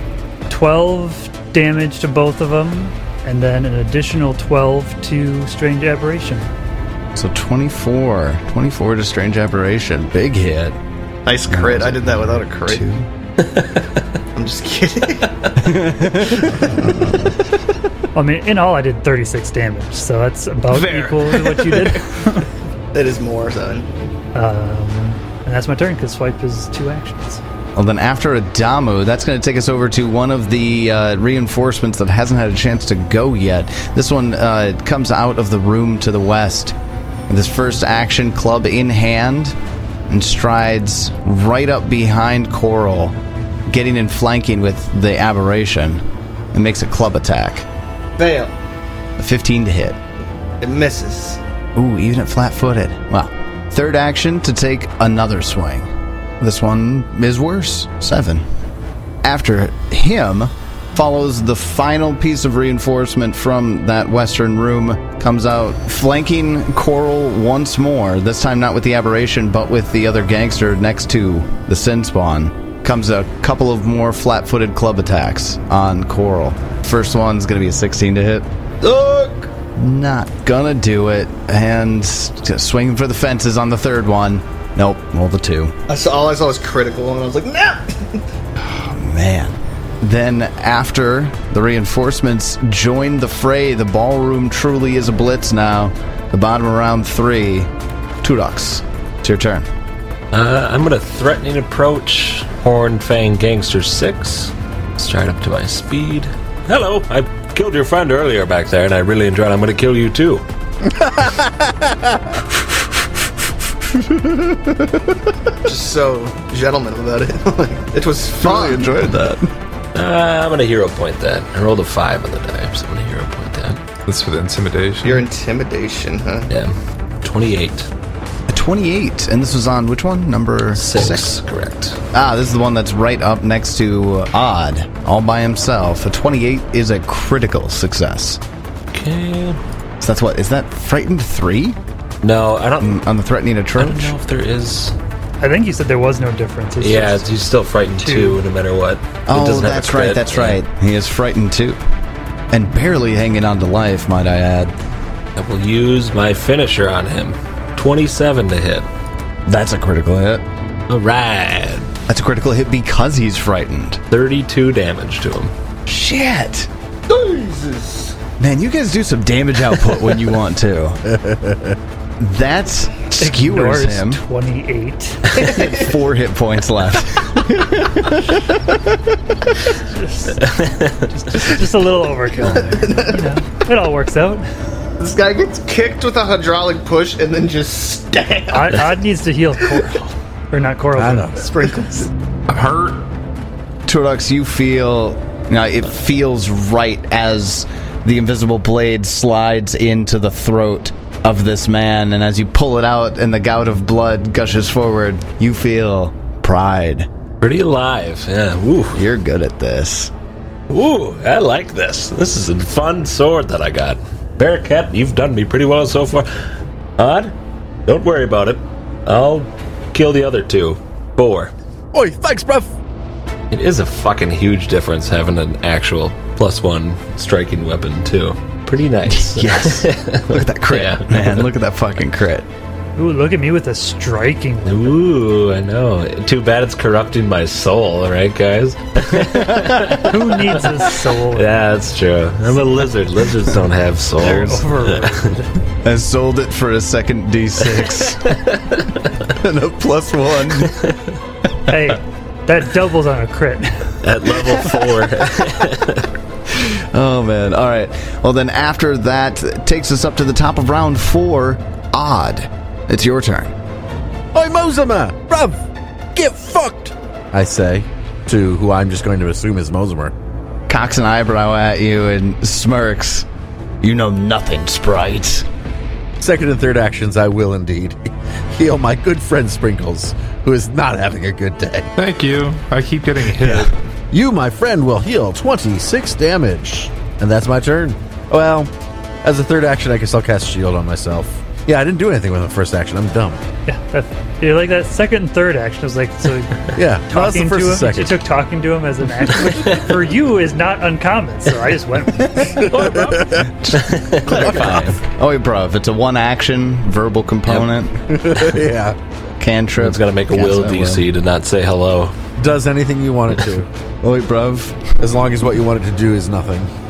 12 damage to both of them, and then an additional 12 to Strange Aberration. So 24. 24 to Strange Aberration. Big hit. Nice crit. I did that without a crit. Two. I'm just kidding. I mean, in all, I did 36 damage, so that's about Fair. equal to what you did. that is more than. Um, and that's my turn, because swipe is two actions. Well, then after Adamu, that's going to take us over to one of the uh, reinforcements that hasn't had a chance to go yet. This one uh, comes out of the room to the west. With his first action, club in hand, and strides right up behind Coral, getting in flanking with the aberration, and makes a club attack. Fail. A 15 to hit. It misses. Ooh, even at flat footed. Wow. Third action to take another swing. This one is worse. Seven. After him follows the final piece of reinforcement from that western room, comes out flanking Coral once more, this time not with the aberration, but with the other gangster next to the Sin Spawn. Comes a couple of more flat footed club attacks on Coral. First one's gonna be a 16 to hit Look! not gonna do it and just swinging for the fences on the third one nope roll the two I saw, all I saw was critical, and I was like, no! man then after the reinforcements join the fray the ballroom truly is a blitz now the bottom of round three two ducks it's your turn Uh, I'm going to threatening approach Horn Fang Gangster 6. Start up to my speed. Hello, I killed your friend earlier back there, and I really enjoyed it. I'm going to kill you too. Just so gentleman about it. Like, it was fun. enjoyed that Uh, I'm going to hero point that. I rolled a 5 on the die, so I'm going to hero point that. That's for the intimidation. Your intimidation, huh? Yeah. 28. a 28 and this was on which one number Six. Correct. ah this is the one that's right up next to uh, odd all by himself a 28 is a critical success Okay. So that's what is that frightened three No, I don't, on the threatening I approach? don't know if there is. I think you said there was no difference. It's Yeah, just- he's still frightened Two. too, no matter what. It Oh, doesn't have a that's right, crit. that's right. He is frightened too, and barely hanging on to life, might I add. I will use my finisher on him. 27 to hit. That's a critical hit. All right. That's a critical hit because he's frightened. 32 damage to him. Shit, Jesus! man, you guys do some damage output when you want to. That skewers ignores him. 28. Four hit points left. just a little overkill there. You know, it all works out. This guy gets kicked with a hydraulic push and then just stabbed. Odd, Odd needs to heal Coral. Or not Coral, I but know. Sprinkles. I'm hurt. Turdox, you feel. Now it feels right as The invisible blade slides into the throat of this man, and as you pull it out and the gout of blood gushes forward, you feel pride. Pretty alive. Yeah. Ooh. You're good at this. Ooh, I like this. This is a fun sword that I got. Bearcat, you've done me pretty well so far. Odd? Don't worry about it. I'll kill the other two. Four. Oi, thanks, bruv. It is a fucking huge difference having an actual plus one striking weapon, too. Pretty nice. Yes. look at that crit, Yeah. man. Look at that fucking crit. Ooh, look at me with a striking. Ooh, I know. Too bad it's corrupting my soul, right, guys? Who needs a soul? Yeah, that's true. I'm a lizard. Lizards don't have souls. Over. I sold it for a second D6 and a plus one. hey, that doubles on a crit. At level four. Oh, man. All right. Well, then after that, it takes us up to the top of round four. Odd. It's your turn. Oi, Mosimer, bruv, get fucked. I say to who I'm just going to assume is Mosimer. Cocks an eyebrow at you and smirks. You know nothing, Sprite. Second and third actions, I will indeed heal my good friend Sprinkles, who is not having a good day. Thank you. I keep getting hit. You, my friend, will heal 26 damage. And that's my turn. Well, as a third action, I can still cast shield on myself. Yeah, I didn't do anything with the first action. I'm dumb. yeah, that, yeah, like that second and third action was like so. Yeah, well, that's the Talking first to and him, second. it took talking to him as an action, which for you is not uncommon. So I just went. with it. Oh, Five. Oh, wait, bro. If it's a one action, verbal component, yeah. cantrip. It's gonna make a Cast will that DC to not say hello. Does anything you want it to, will. Oh, wait, bruv. as long as what you want it to do is nothing.